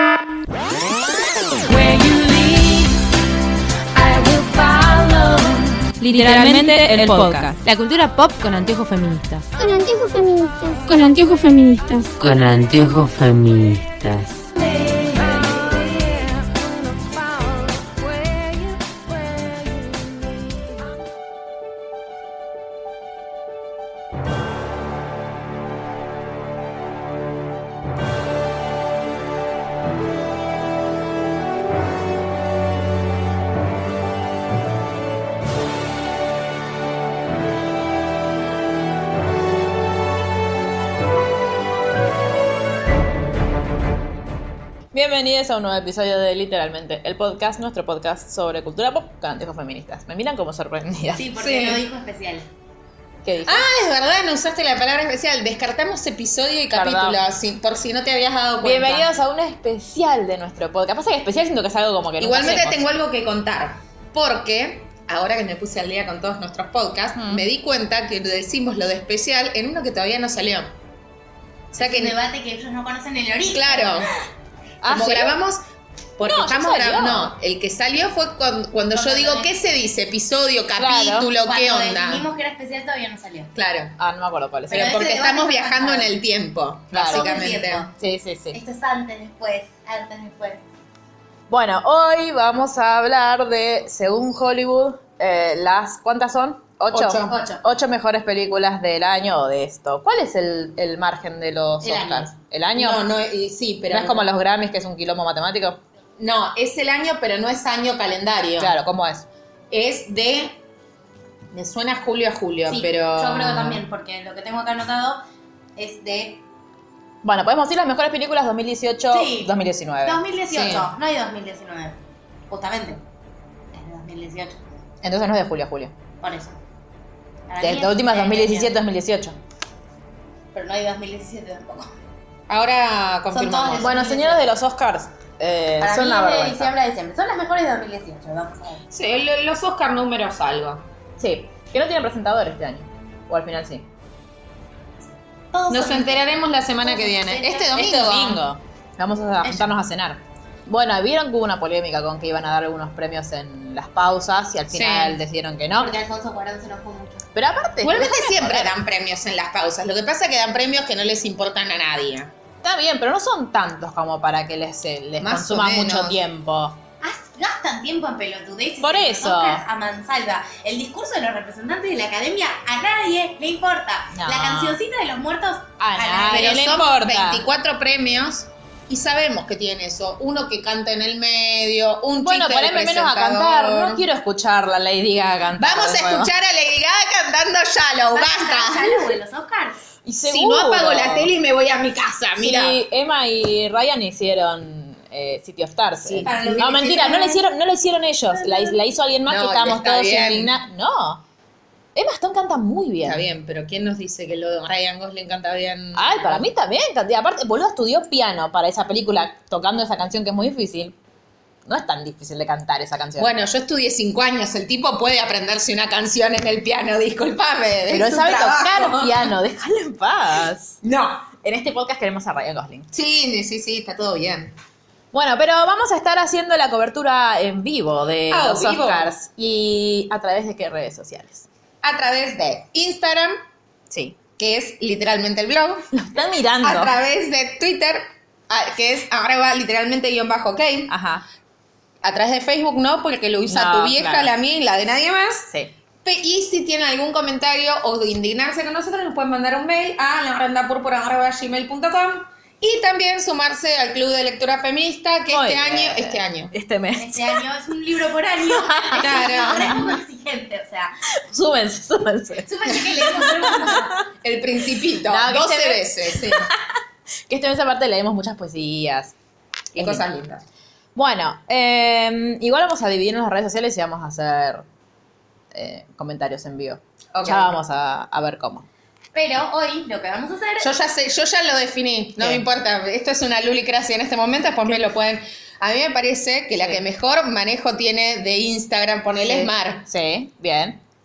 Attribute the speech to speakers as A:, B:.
A: literalmente el podcast.
B: La cultura pop con anteojos feministas.
C: Con anteojos feministas. Con anteojos feministas.
D: Con anteojos feministas.
E: Bienvenidos a un nuevo episodio de Literalmente el podcast, nuestro podcast sobre cultura pop con anteojos feministas. Me miran como sorprendida.
F: Sí, porque
G: Sí.
F: lo dijo especial.
E: ¿Qué dije?
G: Ah, es verdad, no usaste la palabra especial. Descartamos episodio y
E: Perdón.
G: capítulo, si- por si no te habías dado cuenta.
E: Bienvenidos a un especial de nuestro podcast. Pasa que especial siento que es algo como que nunca
G: Igualmente
E: hacemos.
G: tengo algo que contar, porque ahora que me puse al día con todos nuestros podcasts,
E: Mm.
G: me di cuenta que decimos lo de especial en uno que todavía no salió. O sea
F: Es
G: que,
F: un debate que ellos no conocen el origen.
G: claro,
E: Ah,
G: como
E: ¿sí?
G: grabamos... Porque
E: No, ya
G: estamos
E: salió.
G: grabando. No, el que salió fue cuan- cuando, yo
F: Cuando
G: digo,
F: tenés-
G: ¿qué se dice? Episodio,
E: Claro.
G: capítulo,
F: Cuando
G: ¿qué onda?
F: dijimos que era especial todavía no salió.
G: Claro,
E: Ah, no me acuerdo cuál es.
G: pero
F: ese
G: porque
F: debate
G: estamos
F: fue
G: viajando en
F: pasado.
G: el tiempo,
E: Claro.
G: básicamente.
F: Todo el tiempo.
E: Sí, sí, sí.
F: Esto es antes, después, antes, después.
E: Bueno, hoy vamos a hablar de, según Hollywood, eh, las... ¿Cuántas son? ¿Ocho?
G: Ocho.
F: Ocho.
E: Ocho mejores películas del año o de esto. ¿Cuál es el, el margen de los
F: El año.
E: Oscars? ¿El año?
G: No, no, y sí, pero
E: ¿No es como los Grammys, que es un quilombo matemático?
G: No, es el año, pero no es año calendario.
E: Claro, ¿cómo es?
G: Es de. Me suena julio a julio,
F: Sí,
G: pero.
F: Yo creo que también, porque lo que tengo acá anotado es de
E: Bueno, podemos decir las mejores películas 2018-2019.
F: Sí. 2018. No hay 2019. Justamente. Es de 2018.
E: Entonces no es de julio a julio.
F: Por eso. Para mí
E: De-
F: es
E: La última es
F: de
E: 2017-2018.
F: Pero no hay 2017 tampoco.
G: Ahora confirmamos.
F: todos de-
E: Bueno, señores de los Oscars, eh,
F: Para
E: son
F: mí
E: una
F: es de
E: vergüenza.
F: diciembre a diciembre. Son las mejores de 2018. Vamos a ver.
G: Sí, el- los Oscar números algo.
E: Sí, que no tienen presentador este año. O al final sí.
F: Todos
G: Nos
F: son-
G: enteraremos la semana que viene. Este domingo.
E: Este domingo vamos a juntarnos a cenar. Bueno, vieron que hubo una polémica con que iban a dar algunos premios en las pausas y al
G: Sí.
E: final decidieron que no.
F: Porque Alfonso Cuarón se nos fue mucho.
E: Pero aparte,
G: Igualmente siempre dan premios en las pausas. Lo que pasa es que dan premios que no les importan a nadie.
E: está bien, pero no son tantos como para que les, eh, les
G: Más o
E: consuma
G: menos.
E: mucho tiempo.
F: Haz- Gastan tiempo en pelotudeces.
E: Por
F: en
E: eso.
F: los Oscars A mansalva. El discurso de los representantes de la academia a nadie le importa.
E: No.
F: La cancioncita de los muertos
E: A nadie.
G: Ah, Pero
E: le
G: son
E: importa.
G: 24 premios y sabemos que tiene eso. Uno que canta en el medio, un
E: Bueno,
G: chiste del
E: poneme menos a
G: presentador.
E: cantar. No quiero escuchar la Lady Gaga cantar.
G: Vamos
E: de
G: a
E: nuevo.
G: escuchar a Lady Gaga cantando Shallow,
F: ¿Vas a
G: basta.
F: entrar ya luego en los Oscars?
E: Y
G: Si no
E: seguro.
G: apago la tele y me voy a mi casa, Ah, mira.
E: Sí, Emma y Ryan hicieron eh, City of Stars.
G: Sí.
E: Eh,
F: Para los
E: no,
F: que
E: mentira, no
F: hicieron-
E: lo hicieron, no lo hicieron ellos. La, hi- la hizo alguien más
G: No,
E: que estábamos
G: está
E: todos
G: bien.
E: indignados. No. Emma Stone canta muy bien.
G: Está bien, pero ¿quién nos dice que lo de Ryan Gosling canta bien?
E: Ay, para mí también. cantidad. Aparte, boludo estudió piano para esa película, tocando esa canción que es muy difícil. No es tan difícil de cantar esa canción.
G: Bueno, yo estudié cinco años, el tipo puede aprenderse una canción en el piano, discúlpame.
E: pero él
G: es un
E: sabe tocar
G: trabajo.
E: piano, déjalo en paz.
G: No.
E: En este podcast queremos a Ryan Gosling.
G: Sí, sí, sí, está todo bien.
E: Bueno, pero vamos a estar haciendo la cobertura en vivo de
G: Ah,
E: los
G: vivo.
E: Oscars. ¿Y a través de qué redes sociales?
G: A través de Instagram,
E: Sí.
G: que es literalmente el blog,
E: Lo están mirando.
G: a través de Twitter, a- que es arroba literalmente guión bajo, ok.
E: Ajá.
G: A través de Facebook no, porque lo usa
E: No,
G: tu vieja,
E: claro.
G: la mía y la de nadie más.
E: Sí.
G: Pe- Y si tienen algún comentario o de indignarse con nosotros, nos pueden mandar un mail a gmail.com y también sumarse al Club de Lectura Feminista que
E: Muy
G: este
E: bien.
G: año, este año.
E: Este mes.
F: Este año es un libro por año.
G: Claro.
F: Es un poco exigente, o sea.
E: Súbense, súbense.
F: Súper que leemos pero bueno,
G: El Principito,
E: No, que
G: 12
E: este mes-
G: veces, sí.
E: Que este mes aparte leemos muchas poesías.
G: Y
E: Es
G: cosas
E: lindo.
G: lindas.
E: Bueno, eh, igual vamos a dividirnos las redes sociales y vamos a hacer eh, comentarios en vivo.
G: Ok.
E: Ya vamos a, a ver cómo.
F: Pero hoy lo que vamos a hacer.
G: Yo ya sé, yo ya lo definí, no
E: ¿Qué?
G: me importa. Esto es una lulicracia en este momento, después me lo pueden. A mí me parece que la
E: Sí.
G: que mejor manejo tiene de Instagram, ponele
E: Sí.
G: es Mar.
E: Sí, bien.